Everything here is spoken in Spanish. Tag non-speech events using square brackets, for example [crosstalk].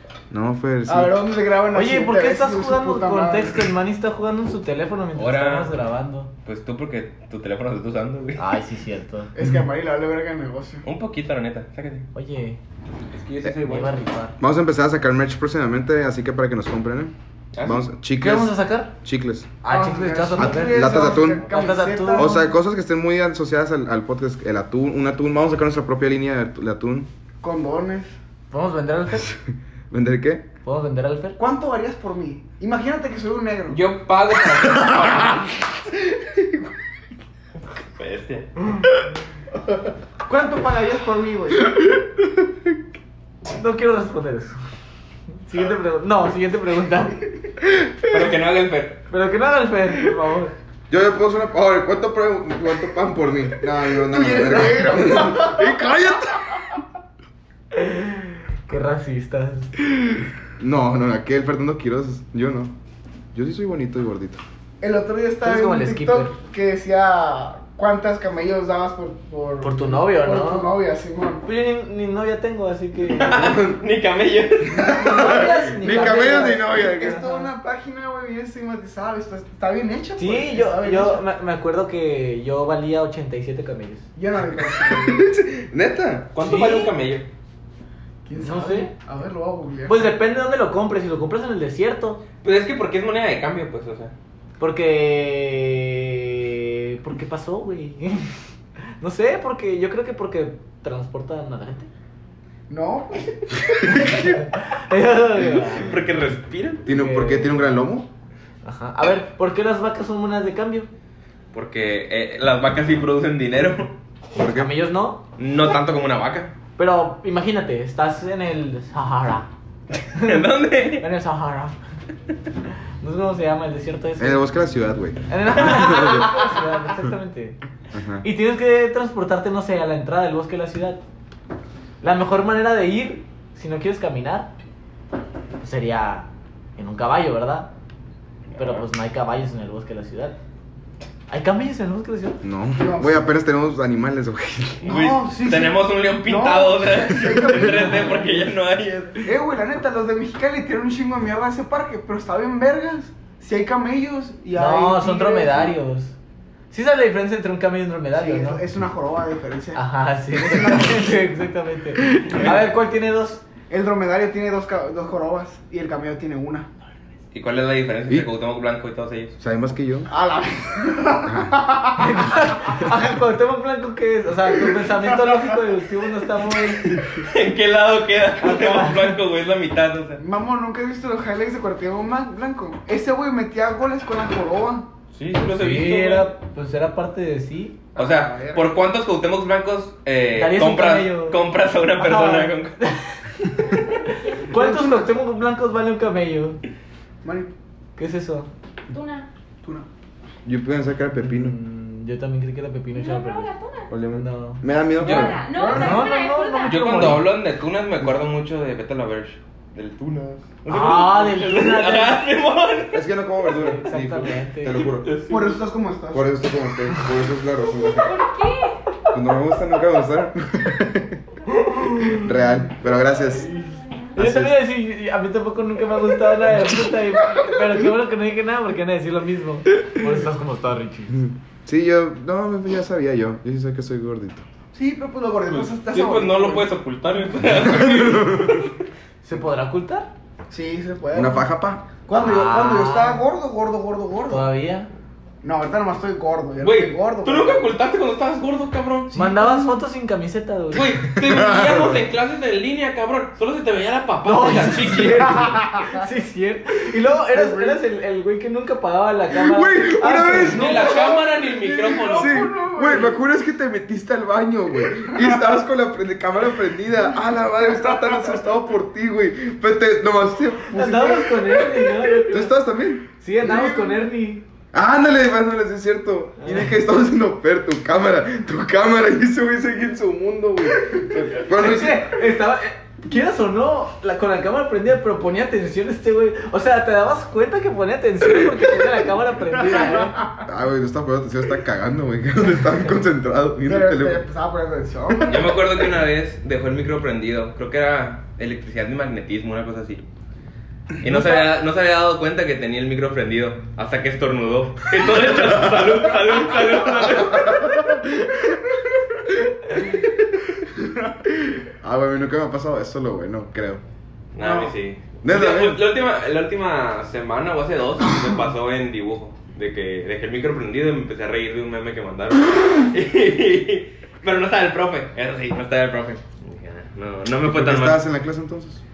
No, Fer, Pues sí. A ver, ¿dónde se graban Oye, ¿por qué estás jugando con con texto? El man está jugando en su teléfono mientras Ahora. estamos grabando. Pues tú porque tu teléfono lo estás usando, güey. Ah. Ay, sí, cierto. Es que a Mari le vale verga el negocio. Un poquito, la neta. Sácate. Oye, Es que yo Eh, sí soy me iba a bueno. rifar. Vamos a empezar a sacar merch próximamente, así que para que nos compren, ¿eh? Ah, sí. Vamos, ¿Qué chicles. vamos a sacar? Chicles. Ah, chicles echados a Ah, perder. latas de atún. Latas de atún. O sea, cosas que estén muy asociadas al, al podcast. El atún, un atún. Vamos a sacar nuestra propia línea de atu- de atún. Condones. ¿Podemos vender al Fer? ¿Vender qué? ¿Podemos vender al Fer? ¿Cuánto varías por mí? Imagínate que soy un negro. Yo pago [laughs] para que Bestia. ¿Cuánto pagarías por mí, güey? No quiero responder eso. Siguiente pregunta. No, siguiente pregunta. Pero que no haga [laughs] el fer. Pero que no haga el Fer, por favor. Yo le puse una. Oye, ¿cuánto, pre- cuánto pan por mí? No, no, no. ¡Eh, cállate! Qué racistas. [laughs] No, no, aquel Fernando Quiroz. Yo no. Yo sí soy bonito y gordito. El otro día estaba Tú eres viendo como un el TikTok skipper. que decía cuántas camellos dabas por... Por, Por tu novio, por ¿no? tu novia, Simón. Pues yo ni, ni novia tengo, así que. [laughs] Ni Ni camello. novias, Ni camellos ni Es novia. toda una página, güey, bien estigmatizada. Está, está bien hecha, Sí, pues, está yo, bien yo hecha. me, me acuerdo que yo valía 87 camellos. Yo no me ¿Neta? ¿Cuánto Sí. vale un camello? ¿Quién No sabe? sé. A ver, lo voy a googlear. Pues depende de dónde lo compres. Si lo compras en el desierto, Pues es que porque es moneda de cambio, pues, o sea. porque. ¿Por qué pasó, güey? [laughs] No sé, porque yo creo que porque transportan a la [laughs] gente. No, pues, Porque respiran. ¿Tiene, ¿Por qué tiene un gran lomo? Ajá. A ver, ¿por qué las vacas son monedas de cambio? Porque eh, las vacas sí producen dinero. ¿Por Los qué? camellos no. No tanto como una vaca. [laughs] Pero imagínate, estás en el Sahara. ¿En dónde? En el [laughs] Sahara. No sé cómo se llama el desierto ese. En el bosque de la ciudad, güey. En [laughs] el- [laughs] Exactamente. Ajá. Y tienes que transportarte, no sé, a la entrada del bosque de la ciudad. La mejor manera de ir, si no quieres caminar, sería en un caballo, ¿verdad? Pero pues no hay caballos en el bosque de la ciudad. ¿Hay camellos en el bosque de la ciudad? No, No. güey, apenas tenemos animales, güey. [laughs] No, Güey, sí, sí. tenemos un león pintado, o sea, en 3D porque ya no hay. eh, güey, la neta, los de Mexicali tienen un chingo de mierda a ese parque, pero está bien vergas. Si hay camellos y hay. No, son tigres. dromedarios. Sí sabes la diferencia entre un camello y un Sí, dromedario, es- ¿no? Ah. es una joroba de diferencia. Ajá, sí, exactamente, [laughs] exactamente. A ver, ¿cuál tiene dos? El dromedario tiene dos, ca- dos jorobas y el camello tiene una. ¿Y cuál es la diferencia entre ¿Y? Cuauhtémoc Blanco y todos ellos? [laughs] ¿Sabe más que yo? A la Ajá, Cuauhtémoc Blanco, ¿qué es? O sea, tu pensamiento lógico deductivo no está muy... ¿En qué lado queda Cuauhtémoc Blanco, güey? Es la mitad, o sea. Mamón, nunca he visto los highlights de Cuauhtémoc Man- Blanco. Ese güey metía goles con la joroba. Sí, sí los he Sí, visto. güey. era, pues era parte de sí. O sea, ¿por cuántos Cuauhtémoc Blancos eh, Darías un compras, camello. compras a una persona? Ajá. con- ¿Cuántos Cuauhtémoc blancos vale un camello? Mari, ¿Qué es eso? Tuna. tú no. Yo puedo sacar pepino. Mm, yo también creí que era pepino y No, no, chapel. la tuna. Ole, man. No. Me da miedo, Yo- pero. Tuna. No, la No, tuna no, no, es no me fruta. Yo Como cuando yo. hablan de tunas me acuerdo mucho de Vete a la Verge. Del Pues, tunas. Ah, del tunas. Ah, Simón. Es que no como verdura. ni fruta, Exactamente. Te lo juro. Por eso estás como estás. Por eso estoy como estoy. Por eso es la razón. ¿Por qué? Pues no me gusta, nunca me gustaron. Real. Pero gracias. Yo también iba a decir, a mí tampoco nunca me ha gustado la de fruta, y- pero qué bueno que no dije nada porque van a decir lo mismo. Por eso estás como estás, Richie. Sí, yo. No, ya sabía yo. Yo sí sé que soy gordito. Sí, pero pues lo gordito está Sí, pues no lo puedes ocultar. ¿eh? [laughs] ¿Se podrá ocultar? Sí, se puede. Una faja, pa. Cuando, yo, Ah. cuando yo estaba gordo, gordo, gordo, gordo. Todavía. No, ahorita nomás estoy gordo. Ya no Güey, estoy gordo. tú güey. nunca ocultaste cuando estabas gordo, cabrón. Mandabas fotos sin camiseta, [laughs] güey. Güey, te veíamos en clases en línea, cabrón. Solo se te veía la papá y la sí, es chiqui. cierto. Sí, es cierto. Y luego eras, eras el, el güey que nunca pagaba la cámara. Güey, una Ah, que vez. Ni la cámara ni el micrófono. Sí, güey, lo juro es que te metiste al baño, güey. Y estabas con la pre- cámara prendida. A la madre, estaba tan asustado por ti, güey. Pero te, nomás te pusiste. Andábamos con Ernie, ¿Tú ¿no? estabas también? Sí, andábamos con Ernie. Ah, Ándale, ándale, sí es cierto. Mira que estamos en oferta, tu cámara, tu cámara, y ese güey sigue en su mundo, güey. Cuando Es dice, que estaba, eh, quieras o no, la- con la cámara prendida, pero ponía atención este güey. O sea, te dabas cuenta que ponía atención porque tenía la cámara prendida, ah, güey, no está poniendo atención, está cagando, güey, [laughs] que no están concentrados viendo el Pero pues, te teléfono. empezaba a poner atención. güey. Yo me acuerdo que una vez dejó el micro prendido. Creo que era electricidad y magnetismo, una cosa así. Y no se, había, no se había dado cuenta que tenía el micro prendido hasta que [laughs] estornudó. Y todo hecho, salud, salud, salud, salud. Ah, güey, a mí nunca me ha pasado eso, lo güey, no creo. No, a mí sí. No, la, también. la última, la última semana o hace dos [clears throat] me pasó en dibujo. De que dejé el micro prendido y me empecé a reír de un meme que [clears throat] mandaron. [laughs] Pero no estaba el profe. Eso sí, no estaba el profe. "Ah, No, no me fue ¿Por qué tan mal. ¿Estabas en la clase entonces?